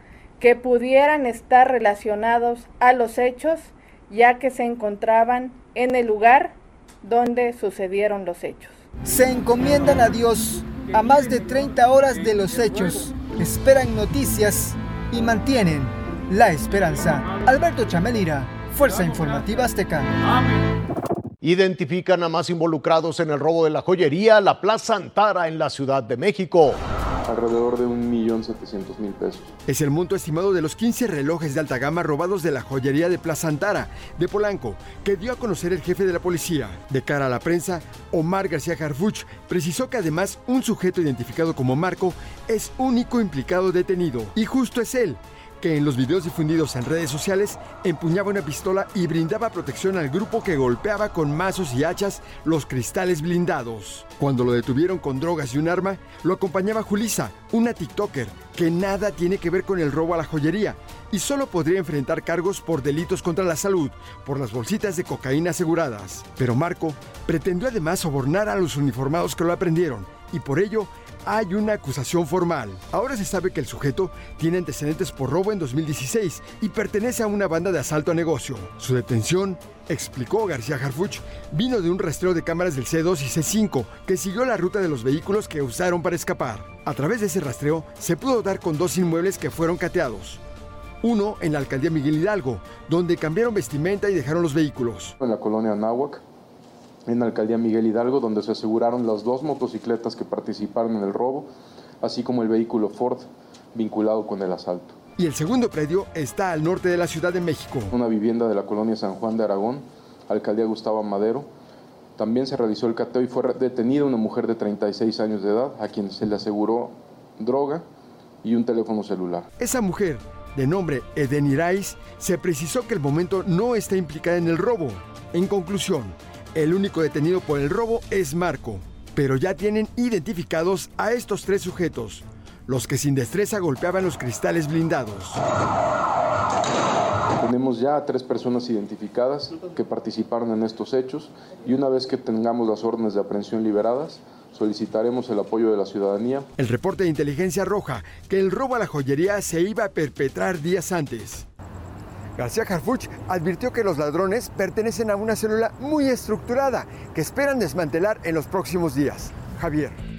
que pudieran estar relacionados a los hechos ya que se encontraban en el lugar donde sucedieron los hechos. Se encomiendan a Dios a más de 30 horas de los hechos, esperan noticias y mantienen la esperanza. Alberto Chamelira, Fuerza Informativa Azteca. Identifican a más involucrados en el robo de la joyería La Plaza Antara en la Ciudad de México alrededor de 1.700.000 pesos. Es el monto estimado de los 15 relojes de alta gama robados de la joyería de Plaza Antara, de Polanco, que dio a conocer el jefe de la policía. De cara a la prensa, Omar García Harfuch precisó que además un sujeto identificado como Marco es único implicado detenido. Y justo es él, que en los videos difundidos en redes sociales empuñaba una pistola y brindaba protección al grupo que golpeaba con mazos y hachas los cristales blindados. Cuando lo detuvieron con drogas y un arma, lo acompañaba Julisa, una TikToker que nada tiene que ver con el robo a la joyería y solo podría enfrentar cargos por delitos contra la salud por las bolsitas de cocaína aseguradas. Pero Marco pretendió además sobornar a los uniformados que lo aprendieron y por ello hay una acusación formal. Ahora se sabe que el sujeto tiene antecedentes por robo en 2016 y pertenece a una banda de asalto a negocio. Su detención, explicó García Harfuch, vino de un rastreo de cámaras del C2 y C5 que siguió la ruta de los vehículos que usaron para escapar. A través de ese rastreo se pudo dar con dos inmuebles que fueron cateados. Uno en la alcaldía Miguel Hidalgo, donde cambiaron vestimenta y dejaron los vehículos. En la colonia Anáhuac, en la alcaldía Miguel Hidalgo, donde se aseguraron las dos motocicletas que participaron en el robo, así como el vehículo Ford vinculado con el asalto. Y el segundo predio está al norte de la Ciudad de México. Una vivienda de la colonia San Juan de Aragón, alcaldía Gustavo Madero. También se realizó el cateo y fue detenida una mujer de 36 años de edad, a quien se le aseguró droga y un teléfono celular. Esa mujer, de nombre Eden Irais, se precisó que el momento no está implicada en el robo. En conclusión, el único detenido por el robo es Marco, pero ya tienen identificados a estos tres sujetos, los que sin destreza golpeaban los cristales blindados. Tenemos ya a tres personas identificadas que participaron en estos hechos y una vez que tengamos las órdenes de aprehensión liberadas, solicitaremos el apoyo de la ciudadanía. El reporte de inteligencia roja que el robo a la joyería se iba a perpetrar días antes. García Harfuch advirtió que los ladrones pertenecen a una célula muy estructurada que esperan desmantelar en los próximos días. Javier.